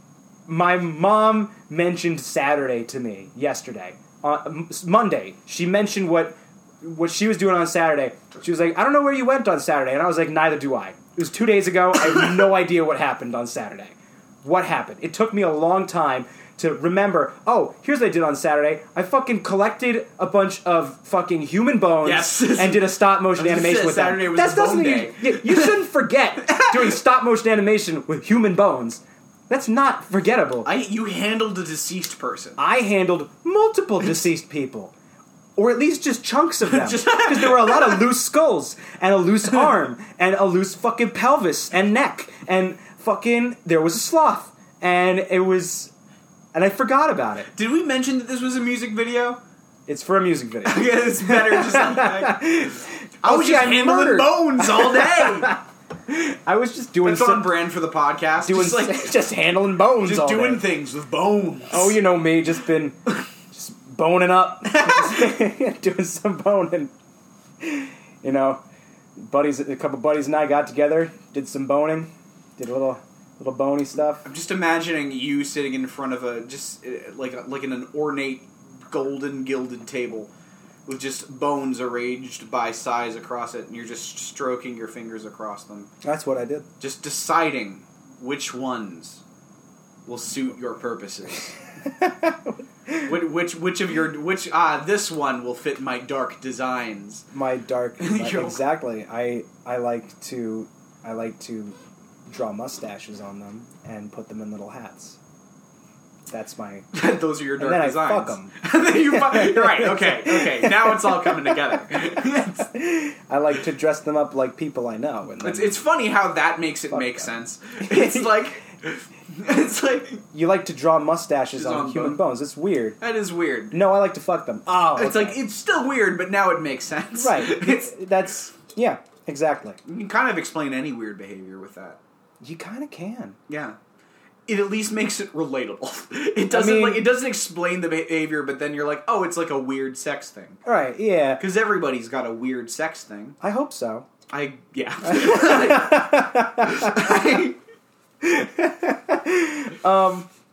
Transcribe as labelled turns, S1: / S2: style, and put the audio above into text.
S1: my mom mentioned Saturday to me yesterday. On m- Monday, she mentioned what what she was doing on Saturday. She was like, "I don't know where you went on Saturday," and I was like, "Neither do I." It was two days ago. I have no idea what happened on Saturday. What happened? It took me a long time to remember. Oh, here's what I did on Saturday. I fucking collected a bunch of fucking human bones
S2: Yes.
S1: and did a stop motion
S2: gonna
S1: animation
S2: say,
S1: with them.
S2: Saturday was
S1: That's
S2: the bone
S1: not something
S2: day.
S1: You, yeah, you shouldn't forget doing stop motion animation with human bones. That's not forgettable.
S2: I you handled a deceased person.
S1: I handled multiple deceased people, or at least just chunks of them, because there were a lot of loose skulls and a loose arm and a loose fucking pelvis and neck and fucking there was a sloth and it was, and I forgot about it.
S2: Did we mention that this was a music video?
S1: It's for a music video.
S2: Yeah, it's better just like I was
S1: gee,
S2: just
S1: Oh, I
S2: handling
S1: murdered.
S2: bones all day.
S1: I was just doing
S2: It's on
S1: some,
S2: brand for the podcast.
S1: doing
S2: just like
S1: just handling bones,
S2: just
S1: all day.
S2: doing things with bones.
S1: Oh, you know me, just been just boning up, Just doing some boning. You know, buddies, a couple buddies and I got together, did some boning, did a little little bony stuff.
S2: I'm just imagining you sitting in front of a just uh, like a, like in an ornate golden gilded table with just bones arranged by size across it, and you're just stroking your fingers across them,
S1: That's what I did.
S2: just deciding which ones will suit your purposes. which, which which of your which ah this one will fit my dark designs.
S1: My dark, my-
S2: Yo.
S1: exactly. I I like to I like to draw mustaches on them and put them in little hats. That's my
S2: Those are your dark
S1: then I
S2: designs.
S1: fuck 'em.
S2: you fuck- you're right. Okay. Okay. Now it's all coming together. It's-
S1: I like to dress them up like people I know. And then
S2: It's, it's funny how that makes it make
S1: that.
S2: sense. It's like it's like
S1: you like to draw mustaches
S2: Just
S1: on,
S2: on
S1: human
S2: bone.
S1: bones. It's weird.
S2: that is weird.
S1: No, I like to fuck them. Oh,
S2: It's like it's still weird, but now it makes sense.
S1: right.
S2: It's
S1: That's yeah, exactly.
S2: you can kind of explain any weird behavior with that.
S1: You kind of can.
S2: Yeah. It at least makes it relatable. It doesn't
S1: mean-
S2: like it doesn't explain the behavior, but then you're like, oh, it's like a weird sex thing.
S1: All right, yeah.
S2: Because everybody's got a weird sex thing.
S1: I hope so.
S2: I yeah.